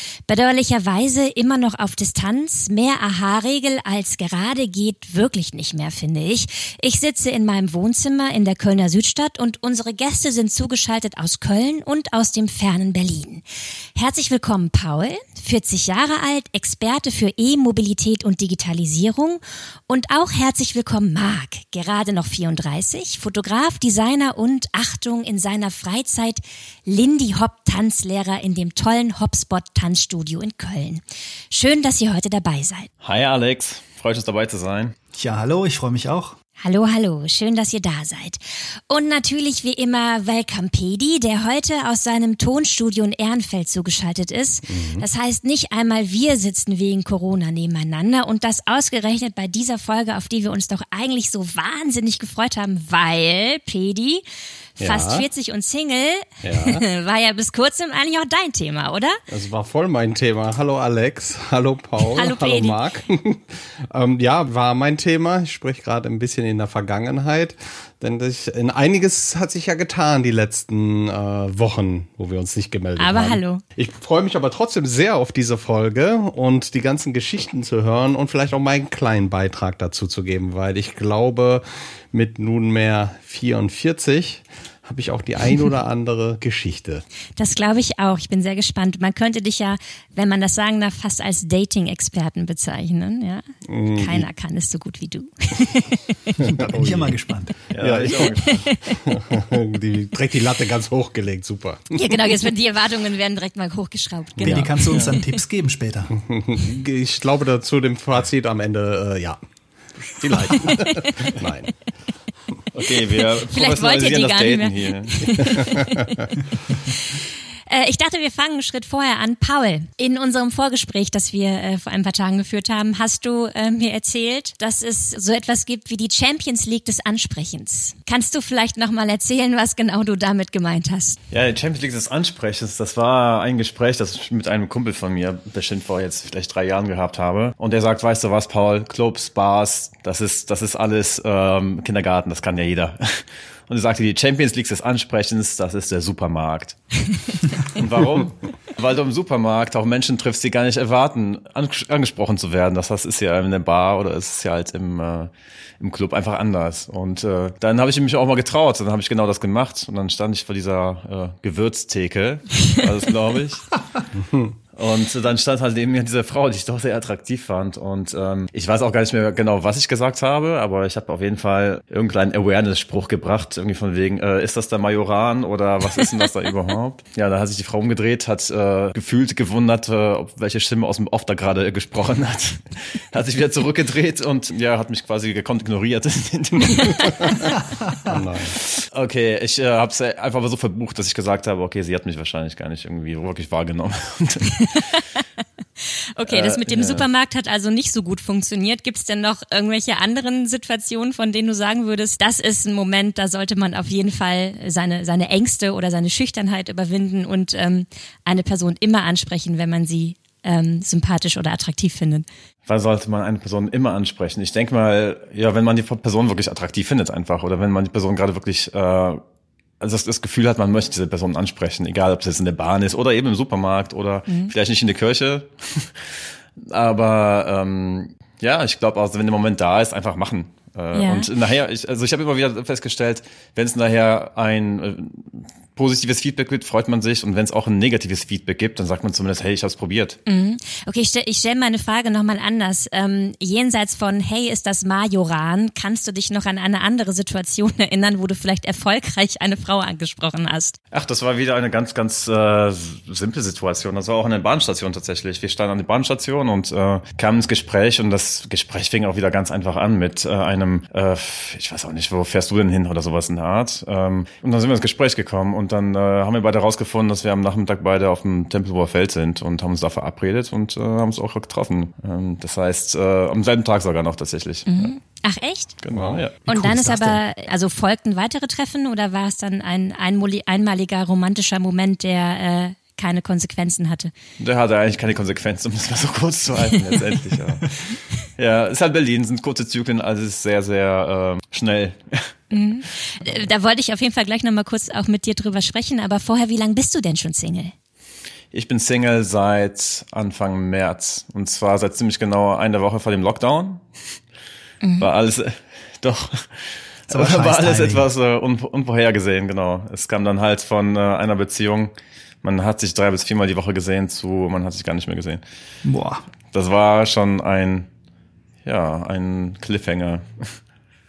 Bedauerlicherweise immer noch auf Distanz. Mehr Aha-Regel als gerade geht wirklich nicht mehr, finde ich. Ich sitze in meinem Wohnzimmer in der Kölner Südstadt und unsere Gäste sind zugeschaltet aus Köln und aus dem fernen Berlin. Herzlich willkommen, Paul, 40 Jahre alt, Experte für E-Mobilität und Digitalisierung und auch herzlich willkommen, Marc, gerade noch 34, Fotograf, Designer und Achtung in seiner Freizeit Lindy Hop Tanzlehrer in dem tollen Hopspot Tanzstudio in Köln. Schön, dass ihr heute dabei seid. Hi Alex, freut uns dabei zu sein. Ja, hallo, ich freue mich auch. Hallo, hallo, schön, dass ihr da seid. Und natürlich wie immer Welcome Pedi, der heute aus seinem Tonstudio in Ehrenfeld zugeschaltet ist. Mhm. Das heißt, nicht einmal wir sitzen wegen Corona nebeneinander und das ausgerechnet bei dieser Folge, auf die wir uns doch eigentlich so wahnsinnig gefreut haben, weil Pedi fast ja. 40 und Single, ja. war ja bis kurzem eigentlich auch dein Thema, oder? Das war voll mein Thema. Hallo Alex, hallo Paul, hallo, hallo Marc. ähm, ja, war mein Thema. Ich spreche gerade ein bisschen in der Vergangenheit, denn das, in einiges hat sich ja getan die letzten äh, Wochen, wo wir uns nicht gemeldet aber haben. Aber hallo. Ich freue mich aber trotzdem sehr auf diese Folge und die ganzen Geschichten zu hören und vielleicht auch meinen kleinen Beitrag dazu zu geben, weil ich glaube, mit nunmehr 44 habe ich auch die ein oder andere Geschichte. Das glaube ich auch. Ich bin sehr gespannt. Man könnte dich ja, wenn man das sagen darf, fast als Dating-Experten bezeichnen. Ja? Mhm. Keiner kann es so gut wie du. da bin ich ja mal gespannt. Ja, ja ich auch gespannt. die, direkt die Latte ganz hochgelegt, super. Ja, genau. Jetzt werden die Erwartungen werden direkt mal hochgeschraubt. Genau. Wie kannst du uns dann Tipps geben später? Ich glaube dazu dem Fazit am Ende, äh, ja. Vielleicht. Nein. Okay, wir Vielleicht die gar Daten hier. Äh, ich dachte, wir fangen einen Schritt vorher an. Paul, in unserem Vorgespräch, das wir äh, vor ein paar Tagen geführt haben, hast du äh, mir erzählt, dass es so etwas gibt wie die Champions League des Ansprechens. Kannst du vielleicht nochmal erzählen, was genau du damit gemeint hast? Ja, die Champions League des Ansprechens, das war ein Gespräch, das ich mit einem Kumpel von mir bestimmt vor jetzt vielleicht drei Jahren gehabt habe. Und der sagt, weißt du was, Paul, Clubs, Bars, das ist, das ist alles ähm, Kindergarten, das kann ja jeder. Und er sagte, die Champions League des Ansprechens, das ist der Supermarkt. und warum? Weil du im Supermarkt auch Menschen triffst, die gar nicht erwarten, angesprochen zu werden. Das heißt, ist ja in der Bar oder ist es ja halt im, äh, im Club einfach anders. Und äh, dann habe ich mich auch mal getraut. Dann habe ich genau das gemacht. Und dann stand ich vor dieser äh, Gewürztheke, war das glaube ich. Und dann stand halt neben mir diese Frau, die ich doch sehr attraktiv fand. Und ähm, ich weiß auch gar nicht mehr genau, was ich gesagt habe, aber ich habe auf jeden Fall irgendeinen Awareness-Spruch gebracht, irgendwie von wegen, äh, ist das der Majoran oder was ist denn das da überhaupt? Ja, da hat sich die Frau umgedreht, hat äh, gefühlt gewundert, äh, ob welche Stimme aus dem Off da gerade gesprochen hat. hat sich wieder zurückgedreht und ja, hat mich quasi gekonnt ignoriert. oh nein. Okay, ich äh, habe es einfach so verbucht, dass ich gesagt habe, okay, sie hat mich wahrscheinlich gar nicht irgendwie wirklich wahrgenommen. okay, das mit dem äh, Supermarkt hat also nicht so gut funktioniert. Gibt es denn noch irgendwelche anderen Situationen, von denen du sagen würdest, das ist ein Moment, da sollte man auf jeden Fall seine, seine Ängste oder seine Schüchternheit überwinden und ähm, eine Person immer ansprechen, wenn man sie ähm, sympathisch oder attraktiv findet. Wann sollte man eine Person immer ansprechen? Ich denke mal, ja, wenn man die Person wirklich attraktiv findet einfach oder wenn man die Person gerade wirklich äh, also das, das Gefühl hat, man möchte diese Person ansprechen, egal ob es jetzt in der Bahn ist oder eben im Supermarkt oder mhm. vielleicht nicht in der Kirche. Aber ähm, ja, ich glaube, also wenn der Moment da ist, einfach machen. Äh, ja. Und nachher, ich, also ich habe immer wieder festgestellt, wenn es nachher ein äh, positives Feedback gibt, freut man sich. Und wenn es auch ein negatives Feedback gibt, dann sagt man zumindest, hey, ich habe es probiert. Mhm. Okay, ich stelle stell meine Frage nochmal anders. Ähm, jenseits von, hey, ist das Majoran, kannst du dich noch an eine andere Situation erinnern, wo du vielleicht erfolgreich eine Frau angesprochen hast? Ach, das war wieder eine ganz, ganz äh, simple Situation. Das war auch an der Bahnstation tatsächlich. Wir standen an der Bahnstation und äh, kamen ins Gespräch und das Gespräch fing auch wieder ganz einfach an mit äh, einem, äh, ich weiß auch nicht, wo fährst du denn hin oder sowas in der Art. Ähm, und dann sind wir ins Gespräch gekommen und dann äh, haben wir beide herausgefunden, dass wir am Nachmittag beide auf dem Tempelhofer Feld sind und haben uns da verabredet und äh, haben uns auch getroffen. Ähm, das heißt, äh, am selben Tag sogar noch tatsächlich. Mhm. Ach echt? Genau, ja. Und cool dann ist aber, denn? also folgten weitere Treffen oder war es dann ein einmaliger romantischer Moment, der äh, keine Konsequenzen hatte. Der hatte eigentlich keine Konsequenzen, um das mal so kurz zu halten letztendlich. ja. ja, ist halt Berlin, sind kurze Zyklen, also ist sehr, sehr äh, schnell. Mhm. Da wollte ich auf jeden Fall gleich nochmal kurz auch mit dir drüber sprechen, aber vorher, wie lange bist du denn schon Single? Ich bin Single seit Anfang März und zwar seit ziemlich genau einer Woche vor dem Lockdown. Mhm. War alles, äh, doch, war alles etwas äh, unvorhergesehen, genau. Es kam dann halt von äh, einer Beziehung, man hat sich drei bis viermal die Woche gesehen zu, man hat sich gar nicht mehr gesehen. Boah. Das war schon ein, ja, ein Cliffhanger.